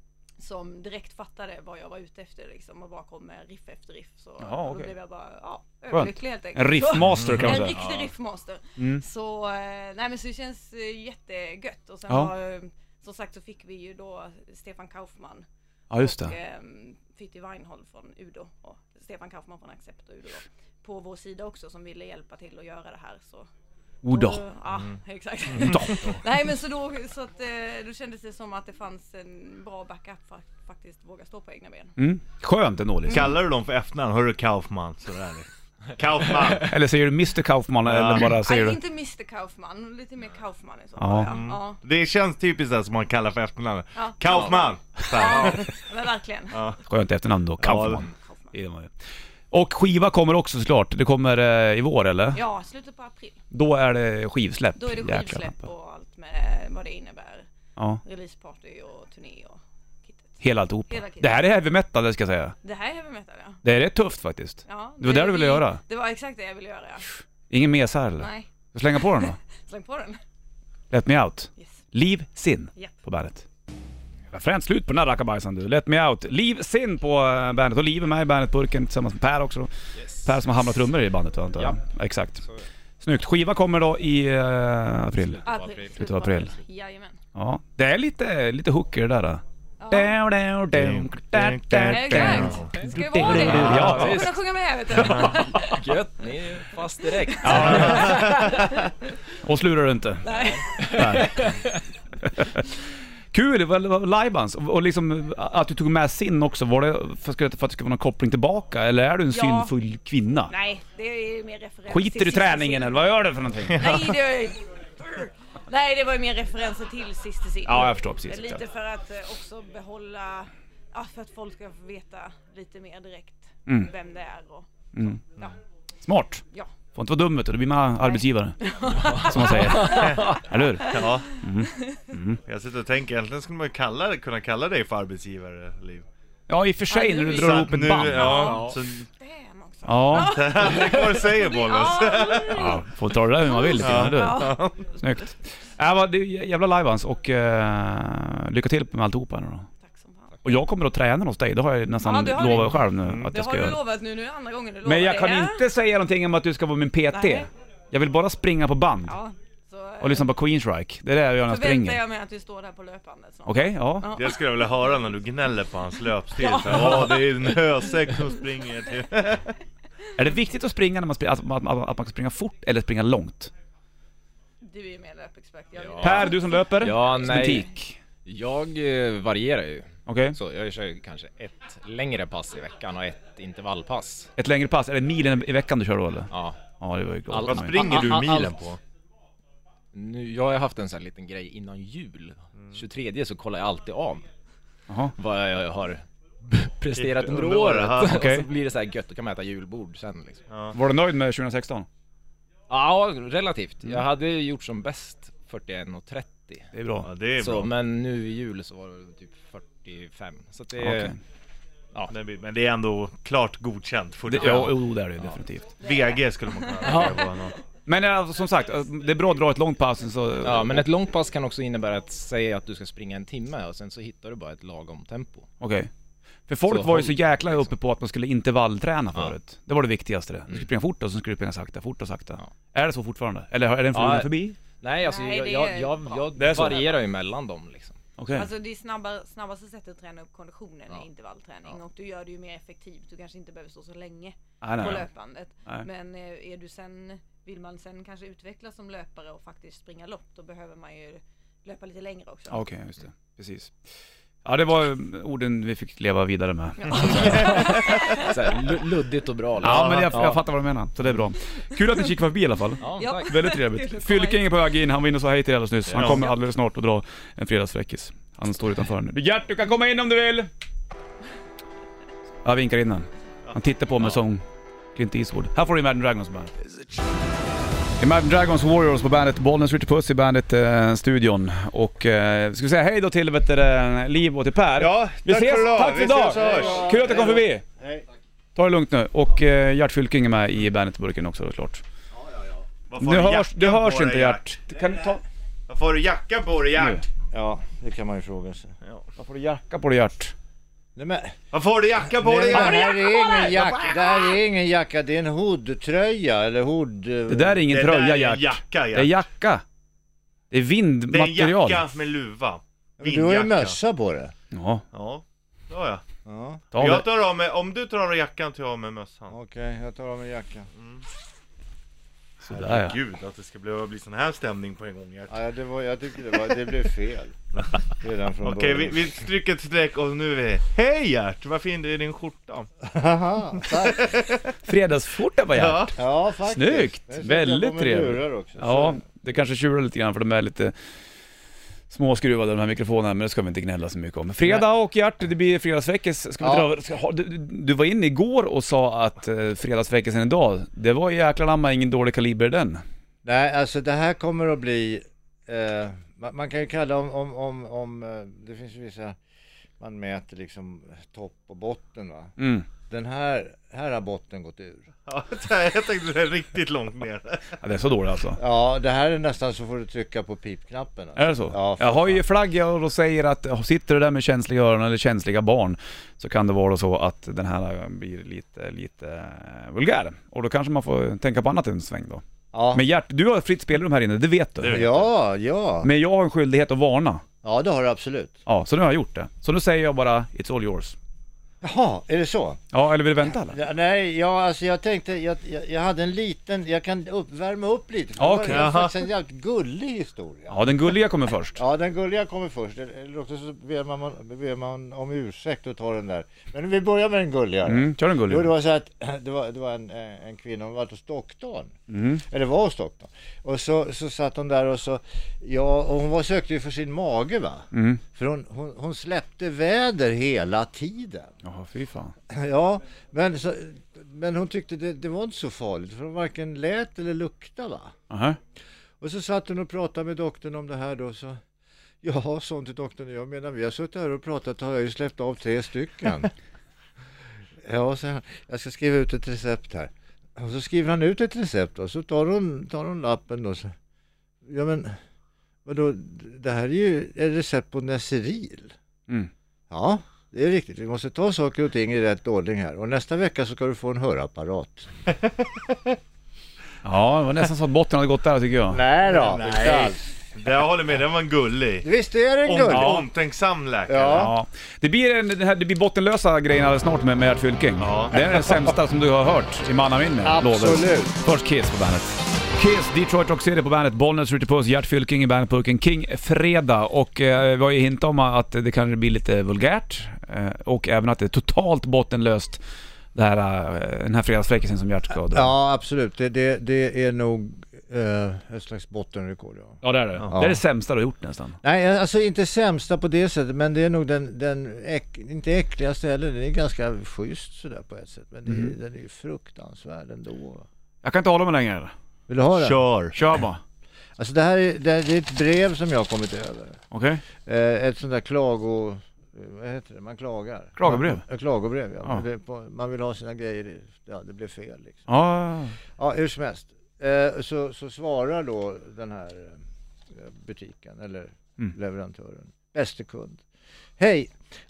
Som direkt fattade vad jag var ute efter liksom och bara kom med riff efter riff. Så Jaha, då okej. blev jag bara, ja, Skönt. överlycklig helt enkelt. En riffmaster kan man säga. En riktig riffmaster. Mm. Så, eh, nej men så det känns eh, jättegött. Och sen Ja. har, eh, som sagt så fick vi ju då Stefan Kaufman Ja, just och det. eh, Fytti Weinhold från Udo och Stefan Kaufman från Accept och Udo då, på vår sida också som ville hjälpa till att göra det här. Så Oda. då- Ja, exakt. Nej men så då, så att, eh, då kändes det som att det fanns en bra backup för att faktiskt våga stå på egna ben. Mm. Skönt ändå liksom. Kallar du dem för efternamn? Hörru Kaufman, sådär. Kaufman! Eller säger du Mr Kaufman eller bara säger Nej, du... inte Mr Kaufman, lite mer Kaufman i så Ja. Mm. fall. Ja. Ja. Det känns typiskt det som man kallar för efternamn. Ja. Kaufman! Så här. Men verkligen. Skönt efternamn då, Kaufman. Kaufman. Det är man ju. Och skiva kommer också såklart. Det kommer eh, i vår eller? Ja, slutet på april. Då är det skivsläpp. Då är det Jäklar. skivsläpp och allt med vad det innebär. Ja. Releaseparty och turné och kittet. Hela alltihop. Hela kittet. Det här är heavy metal det ska jag säga. Det här är heavy metal ja. Det är rätt tufft faktiskt. ja Det var det du ville göra. Det var exakt det jag ville göra ja. Ingen mes här eller? Nej, Ska jag slänga på den då? släng på den. Let me out. Yes. Liv Sin Japp. på bandet. Jävla Fränt slut på den här rackabajsan du. Let me out. Liv Sin på eh, bandet. Och Liv är med i bandetburken tillsammans med Per också då. Yes. Per som har hamnat trummor i bandet antar jag. Ja. Exakt. Så, Snyggt. Skiva kommer då i eh, april. Slutet av april. Slutet av april. Jajamän. Ja. Det är lite, lite hook i det där. Då. Ja. Down, down, down, down, down, down. Exakt. Det ska vara det. Ja, Man ska visst. kunna sjunga med vet du. Gött, ni är fast direkt. Och slurar du inte. Nej. Nej. Kul, det var- det var livebands och och liksom att du tog med sin också, var det för att för att det skulle vara någon koppling tillbaka eller är du en Ja. syndfull kvinna? Nej, det är mer referens. Skiter till du i sista träningen eller vad gör du för någonting? Nej, det var, Nej, det var ju mer referenser till Sister Sin. Ja, jag förstår precis. Lite för att eh, också behålla, ja, för att folk ska få veta lite mer direkt Mm. vem det är och så. Ja, Smart! ja. Får inte vara dum vet du, då blir man arbetsgivare. Som man säger. Eller hur? Ja. Mm. Jag sitter och tänker, egentligen skulle man ju kalla, det- kunna kalla dig för arbetsgivare, Liv. Ja i och för sig Ja, när du nu- drar ihop nu- ett band. Ja, så Damn också. Ja, Sägerbollen. ja. får ta det där hur man vill lite grann, eller hur? Ja, Snyggt. Äh, vad, det är ju jävla livebands och eh, lycka till med alltihopa nu då. tack som fan. Och jag kommer att träna hos dig, det har jag nästan Ja, det har lovat du. Mm. själv nu att Det jag har ska du göra. lovat nu, nu är det andra gången du lovar Men jag det. kan inte säga någonting om att du ska vara min PT. Nej. Jag vill bara springa på band Ja, så eh, och lyssna på Queensryche. Det är det jag gör när jag förväntar springer. jag mig att du står där på löpbandet snart. Okej, ja. Ja. Det skulle jag vilja höra när du gnäller på hans löpstil. Ja, det är en hösäck som springer till... Är det viktigt att springa när man springer, att, att, att, att man ska springa fort eller springa långt? Du är ju mer löpexpert. Jag Ja. Per, du som löper? Ja, Som en nej. tik. Jag eh, varierar ju. Okej. Så jag kör ju kanske ett längre pass i veckan och ett intervallpass. Ett längre pass, är det milen i veckan du kör då eller? Ja. Ja, det var ju All- klart. Vad Nej. springer du Ah, ah, ah, milen allt. på? Nu, jag har haft en sån här liten grej innan jul. Mm. 23 så kollar jag alltid av Jaha. vad jag har presterat Typ under Under året, året. ja, okej. Och så blir det så här gött, då kan man äta julbord sen liksom. Var du nöjd med 2016? Ja, relativt. Jag hade ju gjort som bäst 41.30. Det är bra. Ja, det är Så, bra. men nu i jul så var det typ 45. Så att det... Okej. Men- Men det är ändå klart godkänt. Det, fortfarande. ja, jo, det är det ju definitivt. VG skulle man kunna säga på honom. Men alltså, som sagt, det är bra att dra ett långt pass så... Ja, men ett långt pass kan också innebära att säga att du ska springa en timme och sen så hittar du bara ett lagom tempo. Okej. För folk Så var ju håll, så jäkla uppe på att man skulle intervallträna Ja. Mm. förut. Det var det viktigaste det. Du skulle springa fort och så skulle du springa sakta, fort och sakta. Ja. Är det så fortfarande? Eller är den frågan Ja. förbi? Nej, alltså Nej, jag, det är jag, jag, bra. jag Det är så. varierar ju mellan dem liksom. Okej. Alltså det är snabba, snabbaste sättet att träna upp konditionen Ja. är intervallträning Ja. och du gör det ju mer effektivt. Du kanske inte behöver stå så länge Nej, nej, på nej. löpandet. Nej. Men eh, är du sen, vill man sen kanske utvecklas som löpare och faktiskt springa lopp då behöver man ju löpa lite längre också. Ja, Okej, just det. Precis. Ja, det var eh, orden vi fick leva vidare med. Så här, lu- luddigt och bra liksom. Ja, men jag, jag Ja. fattar vad du menar. Så det är bra. Kul att ni kikade förbi i alla fall. Ja, Ja. tack. Väldigt Kul att komma trevligt. hit. Fylking är på väg in, han var inne och sa hej till er alldeles nyss. Han Ja. kommer alldeles snart och dra en fredagsfräckis. Han står utanför nu. Gert, du kan komma in om du vill! Jag vinkar in han. Han tittar på mig som Clint Eastwood. Här får du Imagine Dragons på bandet. Imagine Dragons Warriors på bandet, Bollnäs Ritchie Puss i bandet-studion. och eh, ska vi säga hej då till vet du, det, Liv och till Per? Ja, vi tack ses, för idag. Tack för Vi idag! ses och hörs. Kul att du kom förbi! Hej. Ta det lugnt nu. Och eh, Gert Fylking är med i bandetburken också såklart. Varför har Nu du hörs, jackan det hörs på inte dig, Gert. Kan du ta... Varför har du jackan på dig Nu. Gert? Ja, det kan man ju fråga sig. Varför har du jacka på dig Gert? Nej, men, Varför har du jackan på nej, men dig Gert? det, här är ingen jacka, det här är ingen jacka, det är en hoodtröja eller hood... eh, Det där är ingen Det där tröja är en Gert. jacka, Det Gert. är jacka. Det är Det är en vindmaterial. jacka med luva. Du har ju Vindjacka. mössa på dig. Ja, Ja, då ja. Ja, ta av jag det. tar av mig, om du tar av dig jackan tar jag av mig mössan. okej, jag tar av mig jackan. Sådär ja. Gud, att det ska bli, bli sån här stämning på en gång Gert. Ja, det var, jag tycker det, var, det blev fel. Redan från Okej, vi, början. vi stryker ett streck och nu är vi... Hej Gert! Vad fin du är i din skjorta. Haha, tack. Fredagsskjorta på Gert. Ja. Ja, faktiskt. Snyggt, Jag sitter väldigt på med trevligt. lurar Också, Ja, det kanske tjurar lite grann för de är lite småskruvade de här mikrofonerna, men det ska vi inte gnälla så mycket om. Fredag och Gert, det blir fredagsveckis. Ska vi Ja. dra, ska, ha- du, du var inne igår och sa att eh, fredagsveckisen idag, det var jäklar anamma ingen dålig kaliber den. Nej, alltså det här kommer att bli, eh, man, man kan ju kalla om, om, om, om eh, det finns ju vissa, man mäter liksom topp och botten va. Mm. den här, här har botten gått ur. Ja, jag tänkte det är riktigt långt ner. Ja, det är så dåligt alltså. Ja, det här är nästan så får du trycka på pipknappen. alltså. Är det så? Ja, för jag har ju fan. flagga och då säger att eh, sitter du där med känsliga öron eller känsliga barn så kan det vara så att den här blir lite, lite eh, vulgär. Och då kanske man får tänka på annat en sväng då. Ja, Men Gert, du har fritt spelrum här inne, det vet du. Det vet ja, ja. Men jag har en skyldighet att varna. Ja, det har du absolut. Ja, så nu har jag gjort det. Så nu säger jag bara It's all yours. Jaha, är det så? Ja, eller vill du vänta eller? Ja, Nej, ja, alltså jag tänkte, jag, jag, jag hade en liten, jag kan upp, värma upp lite. för det Ja, var- okej. Det var Jaha. faktiskt en jävligt gullig historia. Ja, den gulliga kommer först. Ja, den gulliga kommer först. Eller också så ber man, ber man om ursäkt och tar den där. Men vi börjar med den gulliga. då. Mm, kör den Jo, det gulliga. var så att det var, det var en, eh, en kvinna, hon var hos doktorn. Mm. Eller var hos doktorn. Och så, så satt hon där och så, ja, och hon var, sökte ju för sin mage va. Mm. För hon, hon, hon släppte väder hela tiden. Ja, fy fan. Ja, men, så, men hon tyckte det, det var inte så farligt för hon varken lät eller luktade va. Aha. Och så satt hon och pratade med doktorn om det här då så Ja, sånt till doktorn. Jag menar, vi har suttit här och pratat har jag ju släppt av tre stycken. ja, så här, jag ska skriva ut ett recept här. Och så skriver han ut ett recept och så tar hon, tar hon lappen då. Så, ja, men vadå, det här är ju ett recept på Neseril. Mm. Ja, det är riktigt. Vi måste ta saker och ting i rätt ordning här. Och nästa vecka så ska du få en hörapparat. Ja, det var nästan så att botten hade gått där tycker jag. Nej då, Nej. inte alls. Det jag håller med, den var en gullig. Visst är det en Om, guld? omtänksam läkare. Ja. Ja. Det blir, en, det här, det blir bottenlösa grejen alldeles snart med, med Gert Fylking. Ja. Det är den sämsta som du har hört i mannaminne. Absolut. lovar jag. Först Kiss på bandet. Kiss, Detroit Rock City på bandet, Bollnäs Ritty Puss, Gert Fylking i bandetburken, King Fredag. Och eh, vi har ju hintat om att det kanske blir lite vulgärt eh, och även att det är totalt bottenlöst det här, eh, den här fredagsfräckisen som Gert ska dra. Ja, absolut. Det, det, det är nog eh, ett slags bottenrekord. Ja. Ja, det är det. Det är det sämsta du har gjort nästan. Nej, alltså inte sämsta på det sättet, men det är nog den, den äck, inte äckligaste heller. Den är ganska schysst sådär på ett sätt, men det, är- den är ju fruktansvärd ändå. Jag kan inte hålla mig längre. Vill du ha den? Kör. Kör bara. Alltså det här är, det, det är ett brev som jag har kommit över. Okej? Eh, ett sånt där klago... eh, Vad heter det? Man klagar. Klagobrev. Ja, klagobrev, ja. Ja. Men Det, är på, man vill ha sina grejer, ja det blev fel liksom. Ja, Ja, hur som helst. Eh, så, så svarar då den här eh, butiken eller Mm. leverantören, bäste kund. Hej!